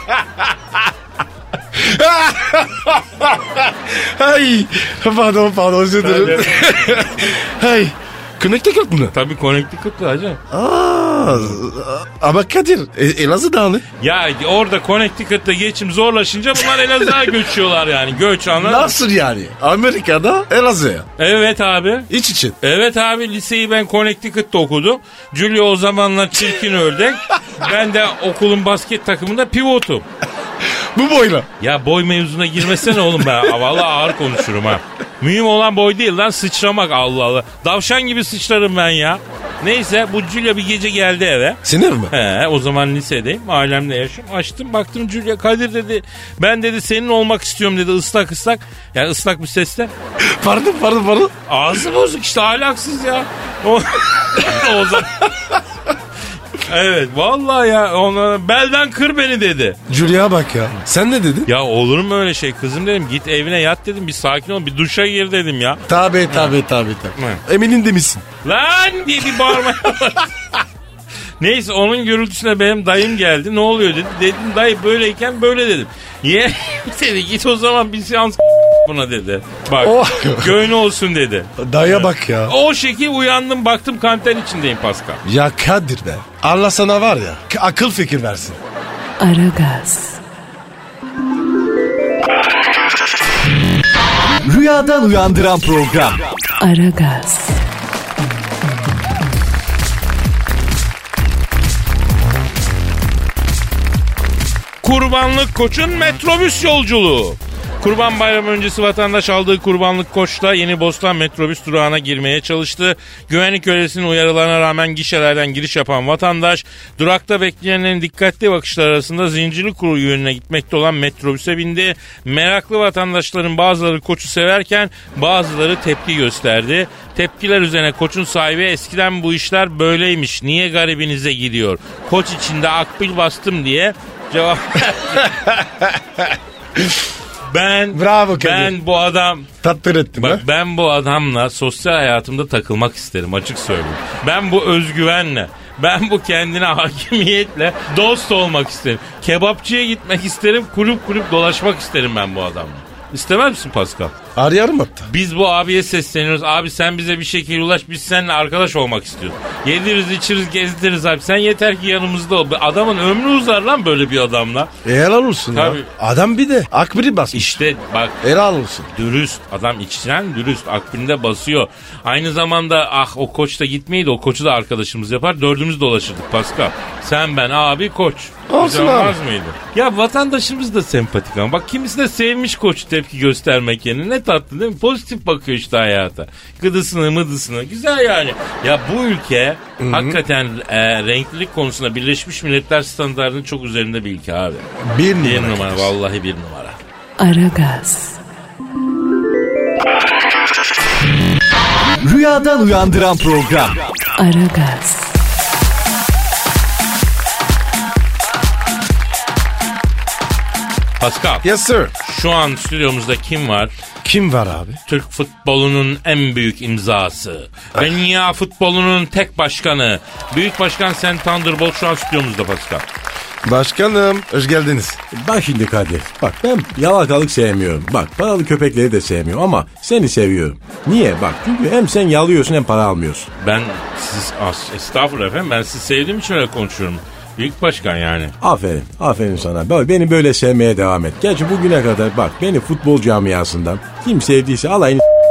Ay pardon pardon özür dilerim. Hay. Connecticut mı? Tabii Connecticut'la hacı. Aa, ama Kadir e, Elazığ Dağlı. Ya orada Connecticut'ta geçim zorlaşınca bunlar Elazığ'a göçüyorlar yani. Göç anladın? Nasıl yani? Amerika'da Elazığ'a. Evet abi. İç için. Evet abi liseyi ben Connecticut'ta okudum. Julia o zamanlar çirkin ördek. ben de okulun basket takımında pivotum. Bu boyla. Ya boy mevzuna girmesene oğlum ben. Vallahi ağır konuşurum ha. Mühim olan boy değil lan sıçramak Allah Allah. Davşan gibi sıçrarım ben ya. Neyse bu Julia bir gece geldi eve. Sinir mi? He o zaman lisedeyim ailemle yaşıyorum. Açtım baktım Julia Kadir dedi. Ben dedi senin olmak istiyorum dedi ıslak ıslak. Yani ıslak bir sesle. Pardon pardon pardon. Ağzı bozuk işte ahlaksız ya. O, o zaman... Evet vallahi ya ona belden kır beni dedi. Julia bak ya. Sen ne dedin? Ya olur mu öyle şey kızım dedim git evine yat dedim bir sakin ol bir duşa gir dedim ya. Tabi tabi tabi tabi. Emin'in demişsin. Lan diye bir bağırmaya. Neyse onun gürültüsüne benim dayım geldi. Ne oluyor dedi. Dedim dayı böyleyken böyle dedim. Ye dedi git o zaman bir seans buna dedi. Bak Oh. göğünü olsun dedi. Daya bak ya. O şekil uyandım baktım kanten içindeyim Pascal. Ya Kadir be. Allah sana var ya. Akıl fikir versin. Aragaz, Rüyadan uyandıran program. Aragaz, Kurbanlık koçun metrobüs yolculuğu. Kurban bayramı öncesi vatandaş aldığı kurbanlık koçla yeni Bostan metrobüs durağına girmeye çalıştı. Güvenlik görevlisinin uyarılarına rağmen gişelerden giriş yapan vatandaş durakta bekleyenlerin dikkatli bakışlar arasında zincirli kuru yönüne gitmekte olan metrobüse bindi. Meraklı vatandaşların bazıları koçu severken bazıları tepki gösterdi. Tepkiler üzerine koçun sahibi eskiden bu işler böyleymiş niye garibinize gidiyor koç içinde akbil bastım diye cevap Ben Bravo Kadir. ben bu adam Tatlı ettin bak ha. ben bu adamla sosyal hayatımda takılmak isterim açık söyleyeyim. Ben bu özgüvenle ben bu kendine hakimiyetle dost olmak isterim. Kebapçıya gitmek isterim, kulüp kulüp dolaşmak isterim ben bu adamla. İstemez misin Pascal? Arayarım hatta. Biz bu abiye sesleniyoruz. Abi sen bize bir şekilde ulaş. Biz seninle arkadaş olmak istiyoruz. Yediririz, içiriz, gezdiririz abi. Sen yeter ki yanımızda ol. Adamın ömrü uzar lan böyle bir adamla. E, helal olsun Tabii. ya. Adam bir de akbiri basmış. İşte bak Helal olsun. dürüst. Adam içten dürüst. Akbilinde basıyor. Aynı zamanda ah o koç da gitmeydi. O koçu da arkadaşımız yapar. Dördümüz dolaşırdık Pascal. Sen ben abi koç. Olsun Güzel abi. mıydı? Ya vatandaşımız da sempatik ama bak kimisi de sevmiş koçu tepki göstermek yerine. Tatlı değil mi? Pozitif bakıyor işte hayata. Gıdısını mıdısını. Güzel yani. Ya bu ülke hakikaten e, renklilik konusunda Birleşmiş Milletler standartının çok üzerinde bir ülke abi. Bir Bir numara. numara vallahi bir numara. Aragaz, Rüyadan uyandıran program. Aragaz, Pascal Yes sir. şu an stüdyomuzda kim var? Kim var abi? Türk futbolunun en büyük imzası. Ve dünya futbolunun tek başkanı. Büyük başkan Sen Thunderbolt şu an stüdyomuzda Pascal. Başkanım hoş geldiniz. Bak şimdi Kadir. Bak ben yalakalık sevmiyorum. Bak paralı köpekleri de sevmiyorum ama seni seviyorum. Niye? Bak çünkü hem sen yalıyorsun hem para almıyorsun. Ben siz as, estağfurullah efendim ben sizi sevdiğim için öyle konuşuyorum. Büyük başkan yani. Aferin, aferin sana. Böyle Beni böyle sevmeye devam et. Gerçi bugüne kadar bak beni futbol camiasından kim sevdiyse alayını